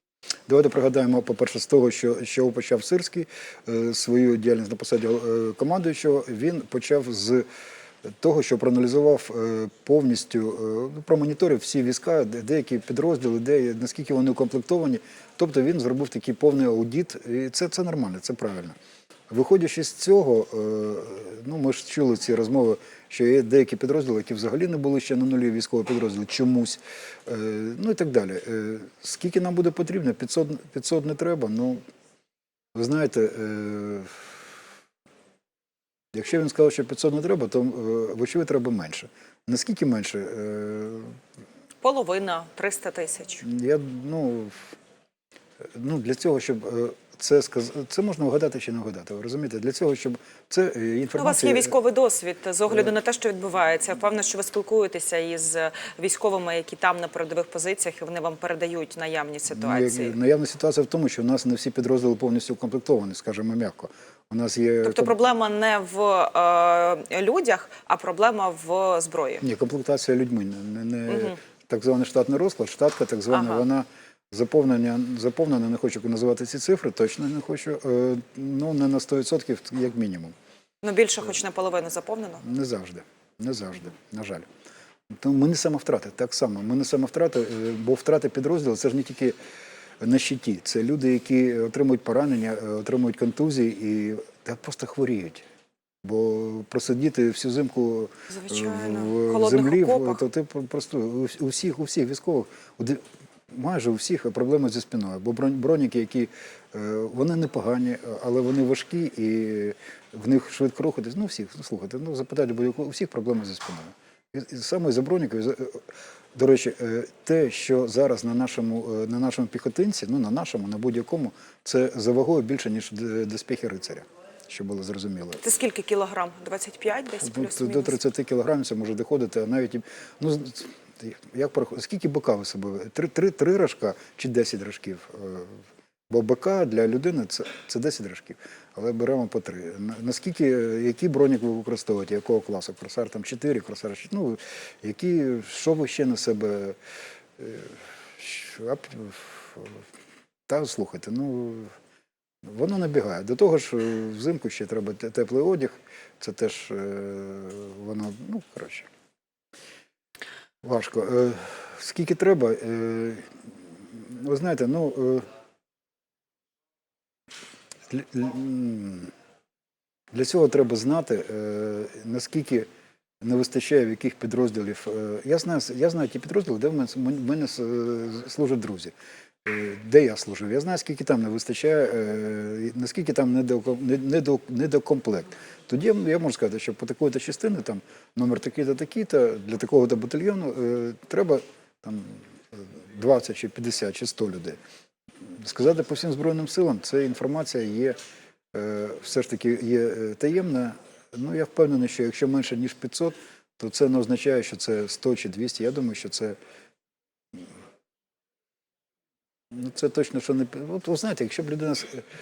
Давайте пригадаємо, по-перше, з того, що, що почав Сирський е, свою діяльність на посаді е, командуючого. Він почав з того, що проаналізував е, повністю, ну, промоніторив всі війська, деякі підрозділи, де наскільки вони укомплектовані. Тобто він зробив такий повний аудіт, і це, це нормально, це правильно. Виходячи з цього, е, ну ми ж чули ці розмови, що є деякі підрозділи, які взагалі не були ще на нулі військові підрозділи, чомусь, е, ну і так далі. Е, Скільки нам буде потрібно? 500, 500 не треба. Ну, ви знаєте, якщо він сказав, що 500 не треба, то вочевидь треба менше. Наскільки менше? Половина 300 тисяч. Я ну, ну для цього, щоб це сказ... це можна вгадати чи не вгадати. Ви розумієте? Для цього, щоб це е, Ну, У вас інформація. є військовий досвід з огляду на те, що відбувається. Впевнено, що ви спілкуєтеся із військовими, які там на передових позиціях, і вони вам передають наявні Ну, ситуації. Наявна ситуація в тому, що у нас не всі підрозділи повністю укомплектовані, скажімо м'яко. У нас є Тобто проблема не в е, людях, а проблема в зброї. Ні, комплектація людьми, не, не так званий штатний розклад, штатка так звана, Ага. вона заповнення, заповнена, не хочу називати ці цифри, точно не хочу, е, ну не на 100% як мінімум. Ну більше, хоч наполовину заповнено. Не завжди. Не завжди, на жаль. Тому ми несемо втрати. Так само. Ми несемо втрати, е, бо втрати підрозділу це ж не тільки на щиті. Це люди, які отримують поранення, е, отримують контузії і та просто хворіють. Бо просидіти всю зимку Звичайно. в, в землі, окопах. то ти просто у всіх, у всіх військових, майже у всіх проблеми зі спиною. Бо броніки, які е, вони непогані, але вони важкі і в них швидко рухатись. Ну, всіх, ну, слухайте, ну запитайте, бо у всіх проблеми зі спиною. І, саме за бронікою, е, до речі, е, те, що зараз на нашому, на нашому піхотинці, ну на нашому, на будь-якому, це за вагою більше, ніж доспіхи рицаря, щоб було зрозуміло. Це скільки кілограм? 25 десь Ну, плюс-мінус? до 30 кілограмів це може доходити, а навіть ну як порахувати, скільки бика ви собі? Три, три, три рожка чи 10 рожків? Е, Бо бика для людини це, це 10 рожків, але беремо по три. Наскільки, який бронік ви використовуєте, якого класу? Кросар там 4, кросар 6, ну, які, що ви ще на себе? е, Та слухайте, ну воно набігає. До того ж, взимку ще треба теплий одяг. Це теж е, воно, ну, коротше. Важко. Е, Скільки треба? Е, Ви знаєте, ну. е, для- цього треба знати, наскільки не вистачає в яких підрозділів. Я знаю, я знаю ті підрозділи, де в мене служать друзі. Е, Де я служив? Я знаю, скільки там не вистачає, е, наскільки там не- недо- недокомплект. Тоді я можу сказати, що по такої-то частини, там номер такий-то, такий-то, для такого-то батальйону е, треба там е, 20 чи 50 чи 100 людей. Сказати по всім Збройним силам, це інформація є все ж таки є таємна. Ну, я впевнений, що якщо менше, ніж 500, то це не означає, що це 100 чи 200. Я думаю, що це. Ну, це точно, що не. От ви знаєте, якщо б людина,